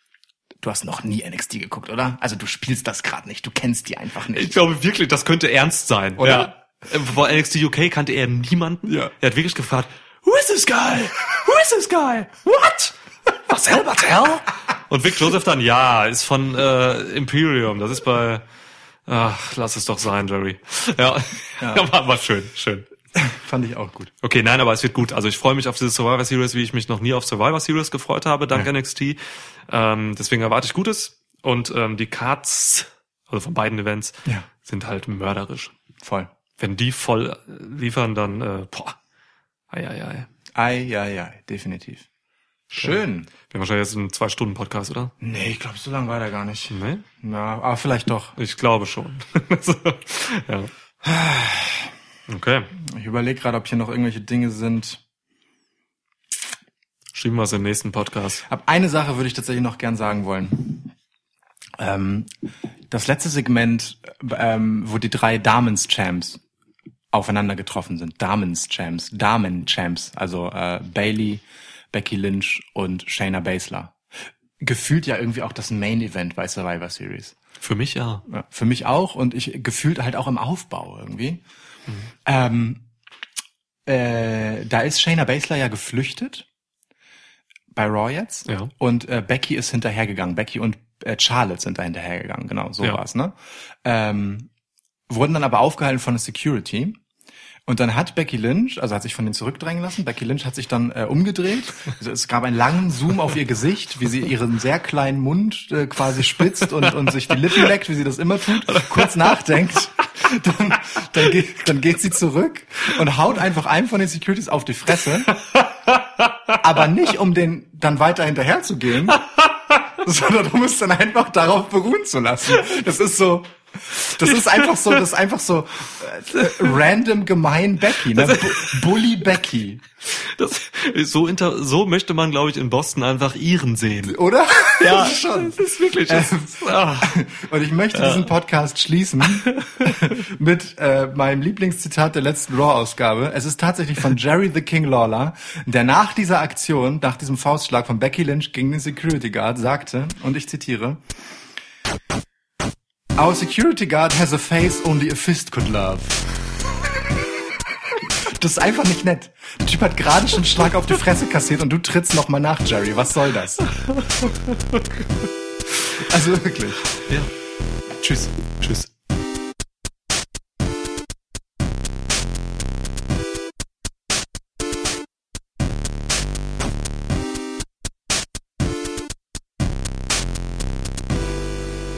Du hast noch nie NXT geguckt, oder? Also du spielst das gerade nicht, du kennst die einfach Ich nicht. glaube wirklich, das könnte ernst sein. Oder? Ja. Äh, Vor NXT UK kannte er niemanden. Ja. Er hat wirklich gefragt, who is this guy? Who is this guy? What? Marcel Bartel? Und Vic Joseph dann, ja, ist von äh, Imperium. Das ist bei, ach, lass es doch sein, Jerry. Ja, ja. war, war schön, schön. Fand ich auch gut. Okay, nein, aber es wird gut. Also ich freue mich auf diese Survivor Series, wie ich mich noch nie auf Survivor Series gefreut habe, dank NXT. Ähm, deswegen erwarte ich Gutes. Und ähm, die Cards, also von beiden Events, Ja. sind halt mörderisch. Voll. Wenn die voll äh, liefern, dann äh, boah. Ei, ei, ei. Ei, ja, ja, definitiv. Schön. Wir haben wahrscheinlich jetzt einen Zwei-Stunden-Podcast, oder? Nee, ich glaube, so lange war der gar nicht. Nee? Na, aber vielleicht doch. Ich glaube schon. So, ja. Okay. Ich überlege gerade, ob hier noch irgendwelche Dinge sind. Schieben wir es im nächsten Podcast. Ab eine Sache würde ich tatsächlich noch gern sagen wollen. Ähm, das letzte Segment, ähm, wo die drei Damen-Champs aufeinander getroffen sind. Damen-Champs, Damen-Champs, also äh, Bailey, Becky Lynch und Shayna Baszler. Gefühlt ja irgendwie auch das Main Event bei Survivor Series. Für mich ja. Ja, Für mich auch und ich gefühlt halt auch im Aufbau irgendwie. Ähm, äh, da ist Shayna Baszler ja geflüchtet bei Raw jetzt Ja. und äh, Becky ist hinterhergegangen. Becky und äh, Charlotte sind da hinterhergegangen, genau, so Ja. war's, ne? Ähm, wurden dann aber aufgehalten von der Security. Und dann hat Becky Lynch, also hat sich von denen zurückdrängen lassen, Becky Lynch hat sich dann äh, umgedreht. Also es gab einen langen Zoom auf ihr Gesicht, wie sie ihren sehr kleinen Mund äh, quasi spitzt und, und sich die Lippen leckt, wie sie das immer tut, kurz nachdenkt. Dann, dann, geht, dann geht sie zurück und haut einfach einem von den Securities auf die Fresse. Aber nicht, um den dann weiter hinterherzugehen, sondern um es dann einfach darauf beruhen zu lassen. Das ist so, das ist einfach so, das ist einfach so äh, äh, random gemein Becky, ne? Bu- Bully Becky, Das, so, inter, so möchte man, glaube ich, in Boston einfach ihren sehen. oder? Ja, schon. das ist wirklich. Das, Ähm. ah. Und ich möchte diesen Podcast schließen mit äh, meinem Lieblingszitat der letzten Raw-Ausgabe. Es ist tatsächlich von Jerry the King Lawler, der nach dieser Aktion, nach diesem Faustschlag von Becky Lynch gegen den Security Guard sagte, und ich zitiere, Our Security Guard has a face only a fist could love. Das ist einfach nicht nett. Der Typ hat gerade schon einen Schlag auf die Fresse kassiert und du trittst nochmal nach, Jerry. Was soll das? Also wirklich. Ja. Tschüss. Tschüss.